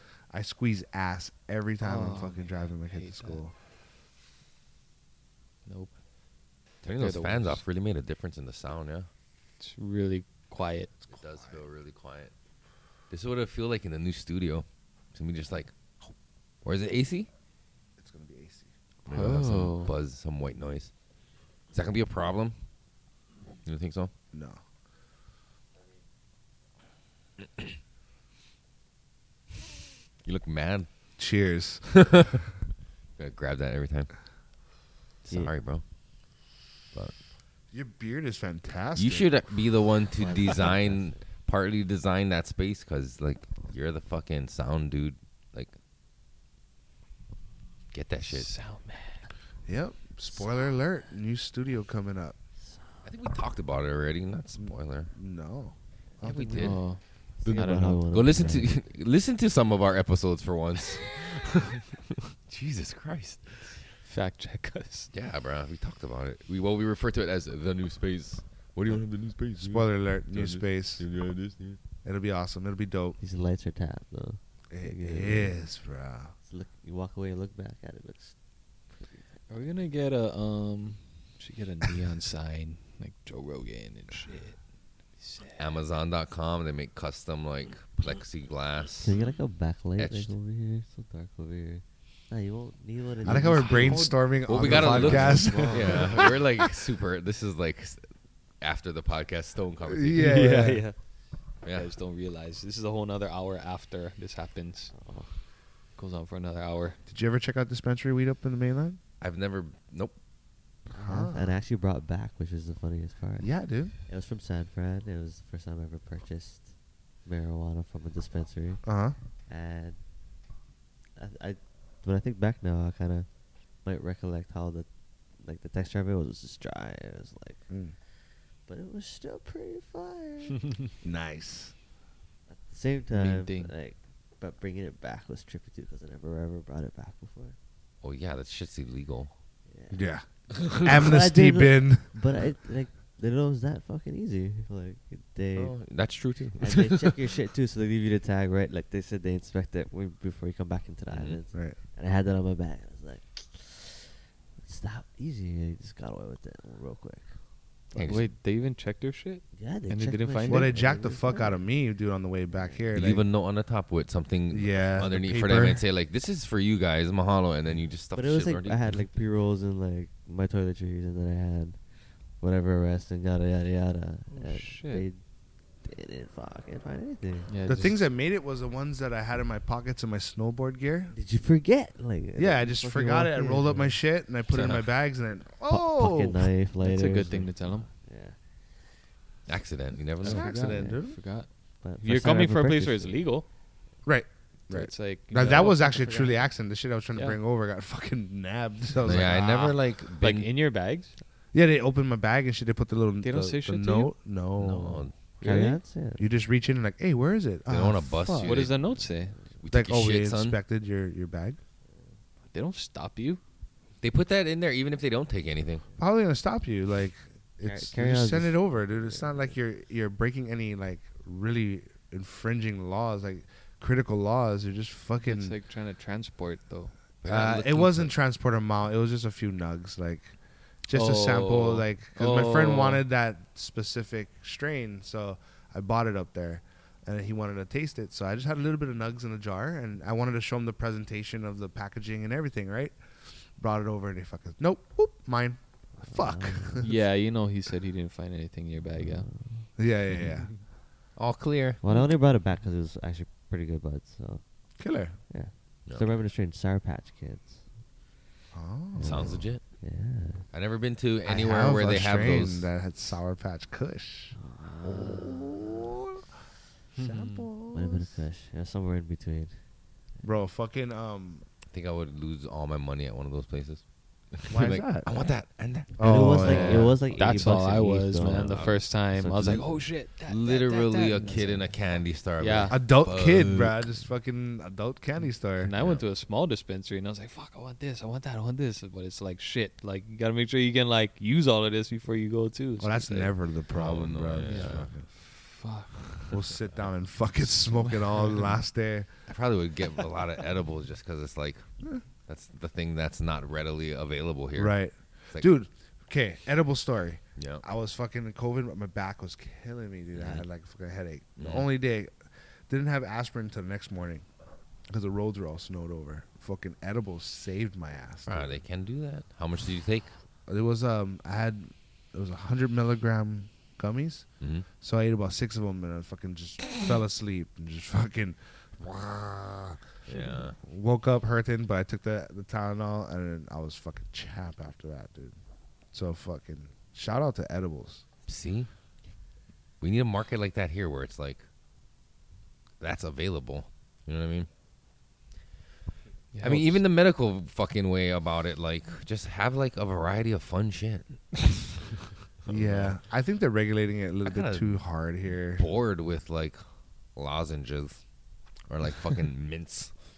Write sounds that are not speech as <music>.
I squeeze ass every time I'm Oh, fucking man, driving my I kid hate to that. school. Nope. Turning They're those the fans worst. off really made a difference in the sound, yeah? It's really quiet. It does feel really quiet. This is what it feel like in the new studio. It's gonna be just like, or is it AC? It's gonna be AC. Maybe I'll have Oh. some buzz, some white noise. Is that gonna be a problem? You don't think so? No. You look mad. Cheers. <laughs> Gotta grab that every time. Yeah. Sorry, bro. Your beard is fantastic. You should be the one to <laughs> design, partly design that space, cause like you're the fucking sound dude. Like, get that shit. Sound man. Yep. Spoiler alert. New studio coming up. I think we talked about it already. Not spoiler. No. Yeah, we did. Oh. Think I don't about how know. I wanna Go listen drive. to <laughs> listen to some of our episodes for once. <laughs> Jesus Christ. Fact check us. Yeah, bro. We talked about it. We well, we refer to it as the new space. What do you want to the new space? Spoiler alert. Yeah, New this- space. You know this, yeah. It'll be awesome. It'll be dope. These lights are tapped though. It Yeah. is, bro. It's look, you walk away, and look back at it. Looks Are we gonna get a um? Should get a neon <laughs> sign like Joe Rogan and shit. Amazon.com. They make custom like plexiglass. Can you get like a backlight like, Etched. over here? It's so dark over here. Nah, you won't need one. in I like the how we're east. brainstorming Well, on we the gotta look. podcast. <laughs> yeah, we're like super. This is like s- after the podcast stone conversation. yeah. yeah, You Yeah. guys don't realize this is a whole nother hour after this happens. Goes on for another hour. Did you ever check out dispensary weed up in the mainland? I've never. Nope. Yeah, And I actually brought back, which is the funniest part. Yeah, dude. It was from San Fran. It was the first time I ever purchased marijuana from a dispensary. Uh huh. And I, I when I think back now, I kind of might recollect how the like the texture of it was just dry. It was like, Mm. but it was still pretty <laughs> fire. Nice. At the same time, thing. like, but bringing it back was trippy too because I never ever brought it back before. oh yeah, that shit's illegal. Yeah. Amnesty But I <laughs> bin. But I like they know it's that fucking easy. Like they Oh, that's true too. <laughs> and they check your shit too, so they leave you the tag, right? Like they said, they inspect it when- before you come back into the Mm-hmm. Mhm. islands. Right. And I had that on my back. I was like, stop easy. I just got away with it real quick. Hey, just Wait, they even checked their shit? Yeah, they And they checked didn't my find shit. Well, they and jacked the didn't fuck find out of me, dude, on the way back here. leave a like- note on the top with something yeah. the underneath for them paper. and say like, "This is for you guys, mahalo," and then you just stuff. But it was shit like right I in- had like pre rolls and like my toiletries, and then I had whatever arrest and yada yada yada. Oh, and shit. They didn't fucking find anything. Yeah, The just- things that made it was the ones that I had in my pockets in my snowboard gear. Did you forget? Like Yeah, I just forgot it. I rolled up my shit and I put it in my bags and then oh, pocket knife. Later, That's a good thing to tell them. Yeah. accident. You never It's an know. accident, yeah. dude. Forgot. But You're first time I coming ever from a place where it's practiced it. legal. Right. so Right. It's like you Now, know, that was actually I forgot. truly accident. The shit I was trying to Yeah. bring over got <laughs> fucking nabbed. So I Yeah, was like, I "Ah." never like like been. in your bags. Yeah, they opened my bag and shit. They put the little. They don't the, say the shit to you? note. No. no, Carry Really? outs, yeah. You just reach in and like, hey, where is it? They don't Ah, wanna bust fuck. you. What they- does the note say? we Like, took your oh, we shit, son. inspected your your bag. They don't stop you. They put that in there even if they don't take anything. Probably gonna stop you. Like, it's carry you on, just send just- it over, dude. It's not like you're you're breaking any like really infringing laws, like critical laws. You're just fucking. It's like trying to transport <laughs> though. They're not Uh, it looking wasn't for- transport amount. It was just a few nugs, like just a sample, Oh. like because my friend Oh. wanted that specific strain, so I bought it up there, and he wanted to taste it. So I just had a little bit of nugs in a jar, and I wanted to show him the presentation of the packaging and everything. Right? Brought it over, and he fucking nope, whoop, mine. Fuck. yeah, you know he said he didn't find anything in your bag. Yeah. <laughs> yeah, yeah, yeah. all clear. Well, I only brought it back because it was actually pretty good bud. So Killer. yeah. No. So I remember the strange Sour Patch Kids. Oh. Sounds legit. Yeah. I never been to I anywhere have where a they have strain those. that had Sour Patch Kush. Oh. Might have been a fish. Yeah, somewhere in between. Bro, fucking um, I think I would lose all my money at one of those places. <laughs> Why is Like, that? I want that and that. And it was like it was like 80 That's all bucks I an each, was, though. man. The first time So I was it's like, oh shit. Literally a kid in a candy store. Yeah. like, adult kid, fuck. bro. Just fucking adult candy store. And I went to a small dispensary and I was like, fuck, I want this, I want that, I want this. But it's like shit. Like you gotta make sure you can like use all of this before you go too. Well, that's it's like, never the problem, no, bro. yeah. Just fucking- fuck. We'll sit down and fucking smoke it all last day. I probably would get a lot of edibles just because it's like that's the thing that's not readily available here. Right. It's like- Dude, okay, edible story. Yeah. I was fucking in COVID, but my back was killing me, dude. I had like a fucking headache. The Yeah. only day, didn't have aspirin until the next morning because the roads were all snowed over. Fucking edibles saved my ass. Ah, dude. they can do that. How much do you take? It was, um, I had, it was 100 milligram gummies. Mm-hmm. So I ate about six of them and I fucking just fell asleep and just fucking <laughs> Yeah. woke up hurting. But I took the the Tylenol and I was fucking chap after that, dude. So fucking shout out to edibles. See, we need a market like that here where it's like that's available. You know what I mean? I mean, <laughs> even the medical fucking way about it, like just have like a variety of fun shit. Yeah, I think they're regulating it a little I bit kinda- too <laughs> hard here. Bored with like lozenges or like <laughs> fucking mints.